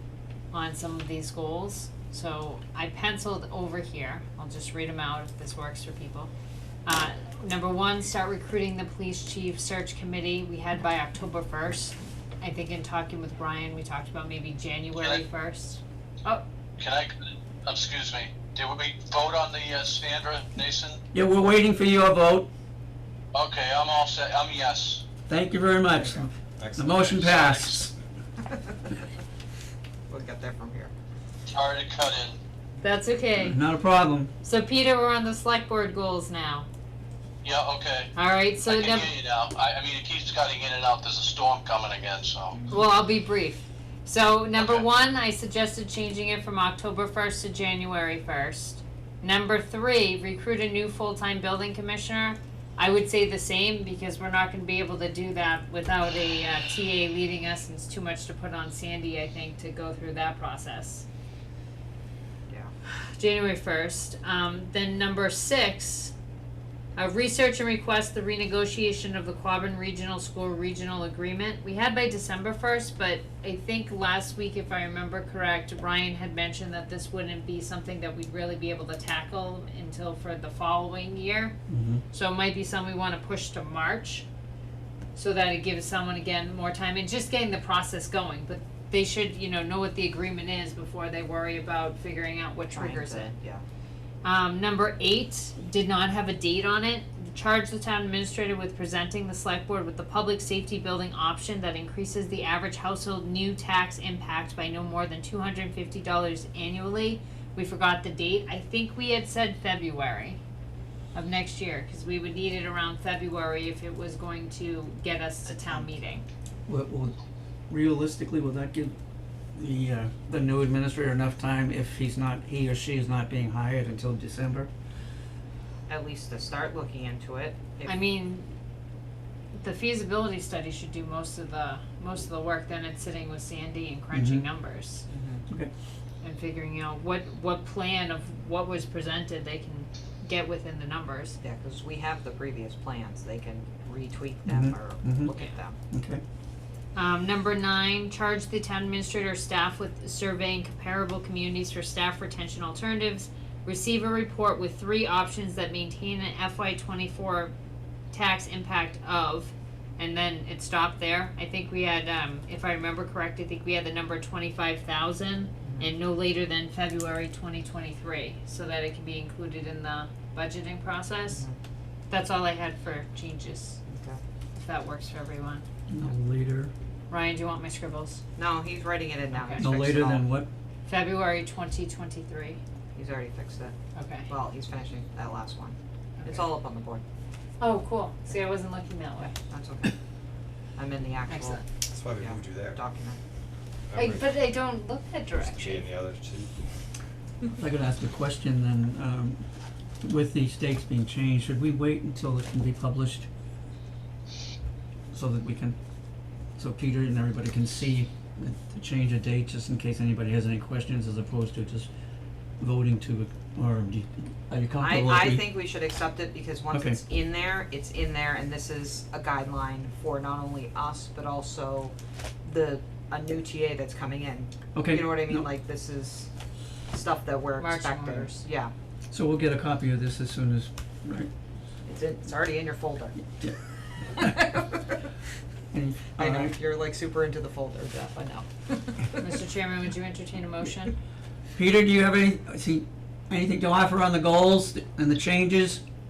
on some of these goals. So I penciled over here, I'll just read them out if this works for people. Uh, number one, start recruiting the police chief search committee, we had by October first. I think in talking with Brian, we talked about maybe January Okay. first. Can I, uh, excuse me, did we vote on the uh, Sandra Nason? Yeah, we're waiting for your vote. Okay, I'm all set, I'm yes. Thank you very much. The Excellent. motion passed. We'll get that from here. Sorry to cut in. That's okay. Not a problem. So Peter, we're on the select board goals now. Yeah, okay. All right, I so can number, hear you now. I, I mean, it keeps cutting in and out. There's a storm coming again, so. well, I'll be brief. So number Okay. one, I suggested changing it from October first to January first. Number three, recruit a new full-time building commissioner. I would say the same because we're not gonna be able to do that without a uh, TA leading us. and It's too much to put on Sandy, I think, to go through that process. Yeah. January first. Um, then number six, uh, research and request the renegotiation of the Quabbin Regional School Regional Agreement. We had by December first, but I think last week, if I remember correct, Ryan had mentioned that this wouldn't be something that we'd really be able to tackle until for the following year. Mhm. So it might be something we wanna push to March, so that it gives someone again more time and just getting the process going, but they should, you know, know what the agreement is before they worry about figuring out what Trying triggers to- it. Yeah. Um, number eight did not have a date on it. Charge the town administrator with presenting the select board with the public safety building option that increases the average household new tax impact by no more than two hundred and fifty dollars annually. We forgot the date. I think we had said February of next year, cause we would need it around February if it was going to get us to town meeting. Will- will- Realistically, will that give the, uh, the new administrator enough time if he's not, he or she is not being hired until December? At least to start looking into it. If- I mean, the feasibility study should do most of the, most of the work, then it's sitting with Sandy and crunching Mhm. numbers. Mhm. Okay. and figuring out what what plan of what was presented they can get within the numbers. Yeah, cause we have the previous plans, they can retweak them Mhm, or mhm. look at them. Okay. Um, number nine, charge the town administrator staff with surveying comparable communities for staff retention alternatives. Receive a report with three options that maintain an FY twenty-four tax impact of, and then it stopped there. I think we had, um, if I remember correct, I think we had the number twenty-five thousand and no later than February twenty twenty-three, so that it can be included in the budgeting process. That's all I had for changes, Okay. if that works for everyone. No later, Ryan, do you want my scribbles? No, he's writing it in now, Okay. he's no fixed later it all. than what? February twenty twenty-three. He's already fixed it, Okay. well, he's finishing that last one, it's Okay. all up on the board, Oh, cool. See, I wasn't looking that way. that's okay. I'm in the actual Excellent. That's why we moved you there. document, I I, but I don't look that Just G direction. and the other two. If I could ask a question then, um, with these dates being changed, should we wait until it can be published? So that we can, so Peter and everybody can see the, the change of date, just in case anybody has any questions, as opposed to just voting to, or do you, are you I comfortable if I we- think we should accept it because once Okay. it's in there, it's in there and this is a guideline for not only us, but also the, a new TA that's coming in, Okay. you know what I mean, no, like this is stuff that we're Marching expecting, orders. yeah, So we'll get a copy of this as soon as, right? it's in, it's already in your folder. Yeah. I know, Alright. you're like super into the folder, Jeff, I know. Mr. Chairman, would you entertain a motion? Peter, do you have any, see, anything to offer on the goals and the changes?